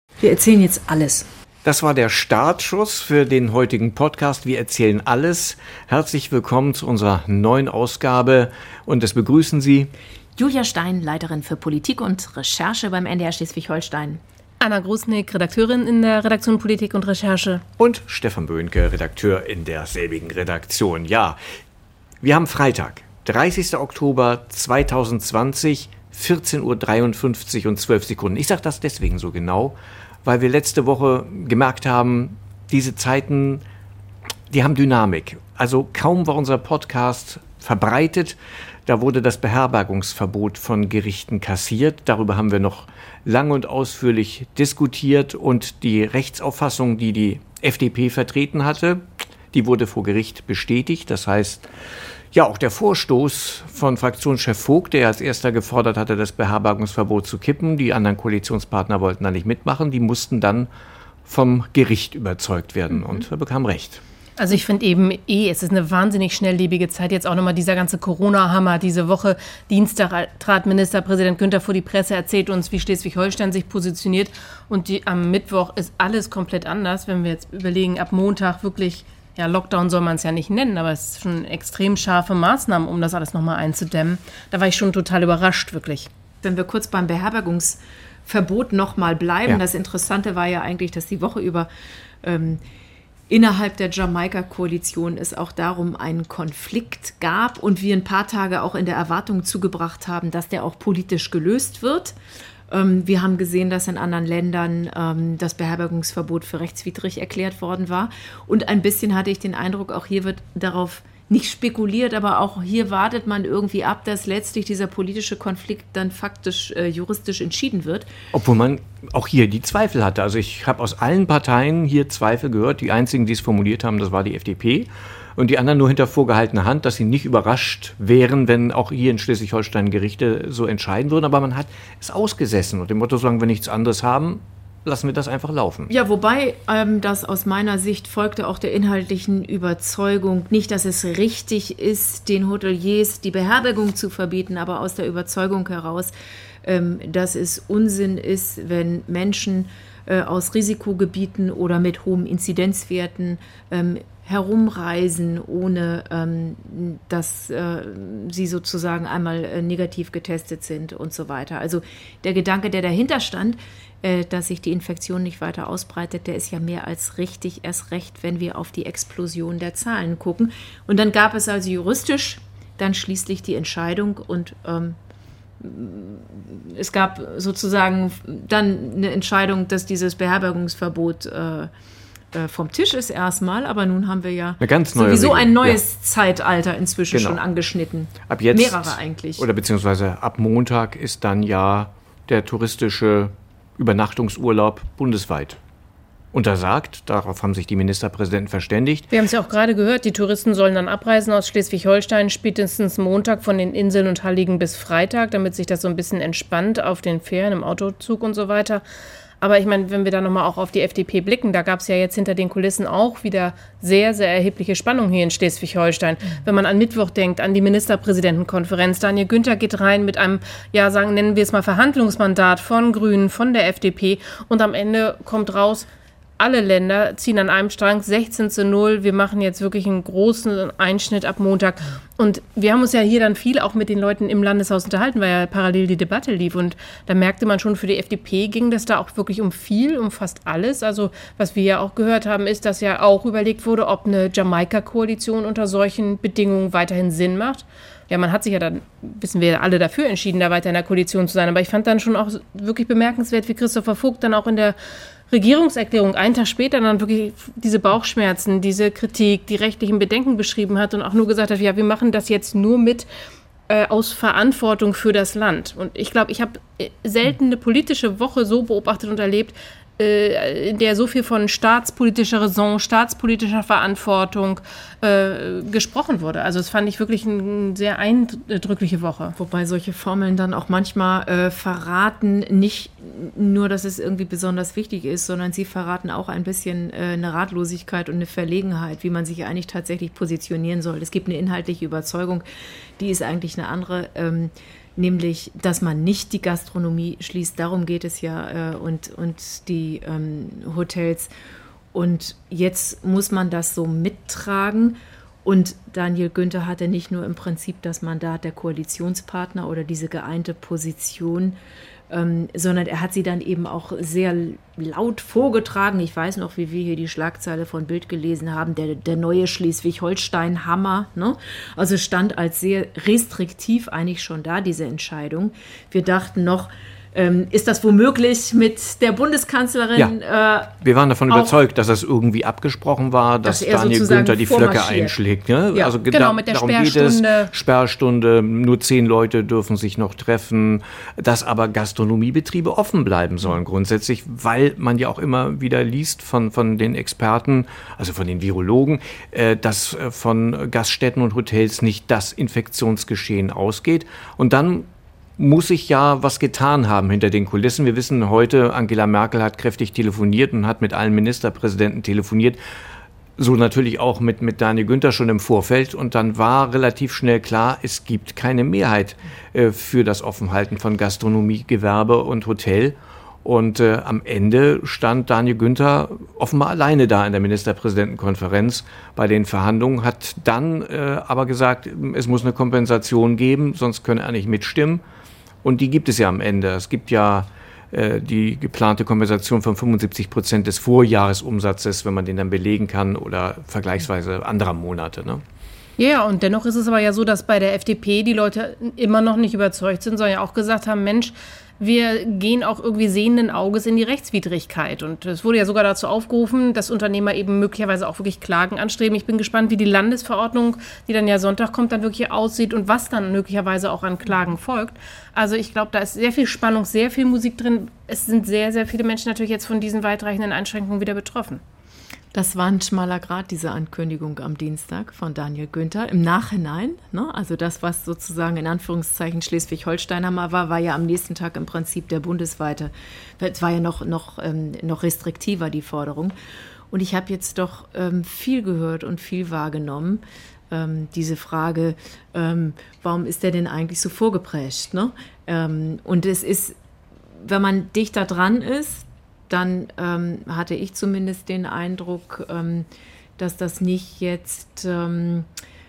Wir erzählen jetzt alles. Das war der Startschuss für den heutigen Podcast. Wir erzählen alles. Herzlich willkommen zu unserer neuen Ausgabe und es begrüßen Sie Julia Stein, Leiterin für Politik und Recherche beim NDR Schleswig-Holstein. Anna Grusnick, Redakteurin in der Redaktion Politik und Recherche. Und Stefan Böhnke, Redakteur in derselbigen Redaktion. Ja, wir haben Freitag, 30. Oktober 2020, 14.53 Uhr und 12 Sekunden. Ich sage das deswegen so genau, weil wir letzte Woche gemerkt haben, diese Zeiten, die haben Dynamik. Also kaum war unser Podcast verbreitet, da wurde das Beherbergungsverbot von Gerichten kassiert. Darüber haben wir noch lang und ausführlich diskutiert und die Rechtsauffassung, die die FDP vertreten hatte, die wurde vor Gericht bestätigt. Das heißt, ja, auch der Vorstoß von Fraktionschef Vogt, der als erster gefordert hatte, das Beherbergungsverbot zu kippen, die anderen Koalitionspartner wollten da nicht mitmachen, die mussten dann vom Gericht überzeugt werden mhm. und er bekam Recht. Also ich finde eben eh, es ist eine wahnsinnig schnelllebige Zeit. Jetzt auch nochmal dieser ganze Corona-Hammer. Diese Woche Dienstag trat Ministerpräsident Günther vor die Presse, erzählt uns, wie Schleswig-Holstein sich positioniert. Und die, am Mittwoch ist alles komplett anders. Wenn wir jetzt überlegen, ab Montag wirklich, ja, Lockdown soll man es ja nicht nennen, aber es ist schon extrem scharfe Maßnahmen, um das alles nochmal einzudämmen. Da war ich schon total überrascht, wirklich. Wenn wir kurz beim Beherbergungsverbot nochmal bleiben. Ja. Das Interessante war ja eigentlich, dass die Woche über ähm, innerhalb der Jamaika-Koalition es auch darum einen Konflikt gab und wir ein paar Tage auch in der Erwartung zugebracht haben, dass der auch politisch gelöst wird. Ähm, wir haben gesehen, dass in anderen Ländern ähm, das Beherbergungsverbot für rechtswidrig erklärt worden war. Und ein bisschen hatte ich den Eindruck, auch hier wird darauf nicht spekuliert, aber auch hier wartet man irgendwie ab, dass letztlich dieser politische Konflikt dann faktisch äh, juristisch entschieden wird. Obwohl man auch hier die Zweifel hatte. Also ich habe aus allen Parteien hier Zweifel gehört. Die einzigen, die es formuliert haben, das war die FDP. Und die anderen nur hinter vorgehaltener Hand, dass sie nicht überrascht wären, wenn auch hier in Schleswig-Holstein Gerichte so entscheiden würden. Aber man hat es ausgesessen und dem Motto, solange wir nichts anderes haben, lassen wir das einfach laufen. Ja, wobei ähm, das aus meiner Sicht folgte auch der inhaltlichen Überzeugung, nicht, dass es richtig ist, den Hoteliers die Beherbergung zu verbieten, aber aus der Überzeugung heraus, ähm, dass es Unsinn ist, wenn Menschen äh, aus Risikogebieten oder mit hohen Inzidenzwerten ähm, herumreisen, ohne ähm, dass äh, sie sozusagen einmal äh, negativ getestet sind und so weiter. Also der Gedanke, der dahinter stand, äh, dass sich die Infektion nicht weiter ausbreitet, der ist ja mehr als richtig, erst recht, wenn wir auf die Explosion der Zahlen gucken. Und dann gab es also juristisch dann schließlich die Entscheidung und ähm, es gab sozusagen dann eine Entscheidung, dass dieses Beherbergungsverbot äh, äh vom Tisch ist erstmal, aber nun haben wir ja sowieso ein neues ja. Zeitalter inzwischen genau. schon angeschnitten. Ab jetzt mehrere eigentlich. Oder beziehungsweise ab Montag ist dann ja der touristische Übernachtungsurlaub bundesweit untersagt. Darauf haben sich die Ministerpräsidenten verständigt. Wir haben es ja auch gerade gehört, die Touristen sollen dann abreisen aus Schleswig-Holstein spätestens Montag von den Inseln und Halligen bis Freitag, damit sich das so ein bisschen entspannt auf den Fähren, im Autozug und so weiter. Aber ich meine, wenn wir da nochmal auch auf die FDP blicken, da gab es ja jetzt hinter den Kulissen auch wieder sehr, sehr erhebliche Spannung hier in Schleswig-Holstein. Wenn man an Mittwoch denkt, an die Ministerpräsidentenkonferenz, Daniel Günther geht rein mit einem, ja, sagen, nennen wir es mal Verhandlungsmandat von Grünen, von der FDP und am Ende kommt raus, alle Länder ziehen an einem Strang 16 zu 0. Wir machen jetzt wirklich einen großen Einschnitt ab Montag. Und wir haben uns ja hier dann viel auch mit den Leuten im Landeshaus unterhalten, weil ja parallel die Debatte lief. Und da merkte man schon, für die FDP ging das da auch wirklich um viel, um fast alles. Also was wir ja auch gehört haben, ist, dass ja auch überlegt wurde, ob eine Jamaika-Koalition unter solchen Bedingungen weiterhin Sinn macht ja, man hat sich ja dann, wissen wir alle, dafür entschieden, da weiter in der Koalition zu sein. Aber ich fand dann schon auch wirklich bemerkenswert, wie Christopher Vogt dann auch in der Regierungserklärung einen Tag später dann wirklich diese Bauchschmerzen, diese Kritik, die rechtlichen Bedenken beschrieben hat und auch nur gesagt hat, ja, wir machen das jetzt nur mit äh, aus Verantwortung für das Land. Und ich glaube, ich habe äh, selten eine politische Woche so beobachtet und erlebt, in der so viel von staatspolitischer Raison, staatspolitischer Verantwortung äh, gesprochen wurde. Also das fand ich wirklich eine sehr eindrückliche Woche. Wobei solche Formeln dann auch manchmal äh, verraten, nicht nur, dass es irgendwie besonders wichtig ist, sondern sie verraten auch ein bisschen äh, eine Ratlosigkeit und eine Verlegenheit, wie man sich eigentlich tatsächlich positionieren soll. Es gibt eine inhaltliche Überzeugung, die ist eigentlich eine andere. Ähm, nämlich, dass man nicht die Gastronomie schließt. Darum geht es ja äh, und, und die ähm, Hotels. Und jetzt muss man das so mittragen. Und Daniel Günther hatte nicht nur im Prinzip das Mandat der Koalitionspartner oder diese geeinte Position, ähm, sondern er hat sie dann eben auch sehr laut vorgetragen. Ich weiß noch, wie wir hier die Schlagzeile von Bild gelesen haben, der, der neue Schleswig-Holstein-Hammer. Ne? Also stand als sehr restriktiv eigentlich schon da, diese Entscheidung. Wir dachten noch, ähm, ist das womöglich mit der Bundeskanzlerin? Ja. Äh, Wir waren davon überzeugt, dass das irgendwie abgesprochen war, dass, dass Daniel Günther die Flöcke einschlägt. Ne? Ja, also genau, mit der darum Sperrstunde. Sperrstunde, nur zehn Leute dürfen sich noch treffen, dass aber Gastronomiebetriebe offen bleiben sollen grundsätzlich, weil man ja auch immer wieder liest von, von den Experten, also von den Virologen, äh, dass äh, von Gaststätten und Hotels nicht das Infektionsgeschehen ausgeht. Und dann muss sich ja was getan haben hinter den Kulissen. Wir wissen heute, Angela Merkel hat kräftig telefoniert und hat mit allen Ministerpräsidenten telefoniert. So natürlich auch mit, mit Daniel Günther schon im Vorfeld. Und dann war relativ schnell klar, es gibt keine Mehrheit äh, für das Offenhalten von Gastronomie, Gewerbe und Hotel. Und äh, am Ende stand Daniel Günther offenbar alleine da in der Ministerpräsidentenkonferenz bei den Verhandlungen, hat dann äh, aber gesagt, es muss eine Kompensation geben, sonst könne er nicht mitstimmen. Und die gibt es ja am Ende. Es gibt ja äh, die geplante Kompensation von 75 Prozent des Vorjahresumsatzes, wenn man den dann belegen kann, oder vergleichsweise anderer Monate. Ne? Ja, und dennoch ist es aber ja so, dass bei der FDP die Leute immer noch nicht überzeugt sind, sondern ja auch gesagt haben, Mensch, wir gehen auch irgendwie sehenden Auges in die Rechtswidrigkeit. Und es wurde ja sogar dazu aufgerufen, dass Unternehmer eben möglicherweise auch wirklich Klagen anstreben. Ich bin gespannt, wie die Landesverordnung, die dann ja Sonntag kommt, dann wirklich aussieht und was dann möglicherweise auch an Klagen folgt. Also ich glaube, da ist sehr viel Spannung, sehr viel Musik drin. Es sind sehr, sehr viele Menschen natürlich jetzt von diesen weitreichenden Einschränkungen wieder betroffen. Das war ein schmaler Grad, diese Ankündigung am Dienstag von Daniel Günther. Im Nachhinein, ne, also das, was sozusagen in Anführungszeichen Schleswig-Holsteiner mal war, war ja am nächsten Tag im Prinzip der bundesweite. Es war ja noch, noch, ähm, noch restriktiver, die Forderung. Und ich habe jetzt doch ähm, viel gehört und viel wahrgenommen. Ähm, diese Frage, ähm, warum ist der denn eigentlich so vorgeprägt? Ne? Ähm, und es ist, wenn man dichter dran ist, dann ähm, hatte ich zumindest den Eindruck, ähm, dass das nicht jetzt, ähm,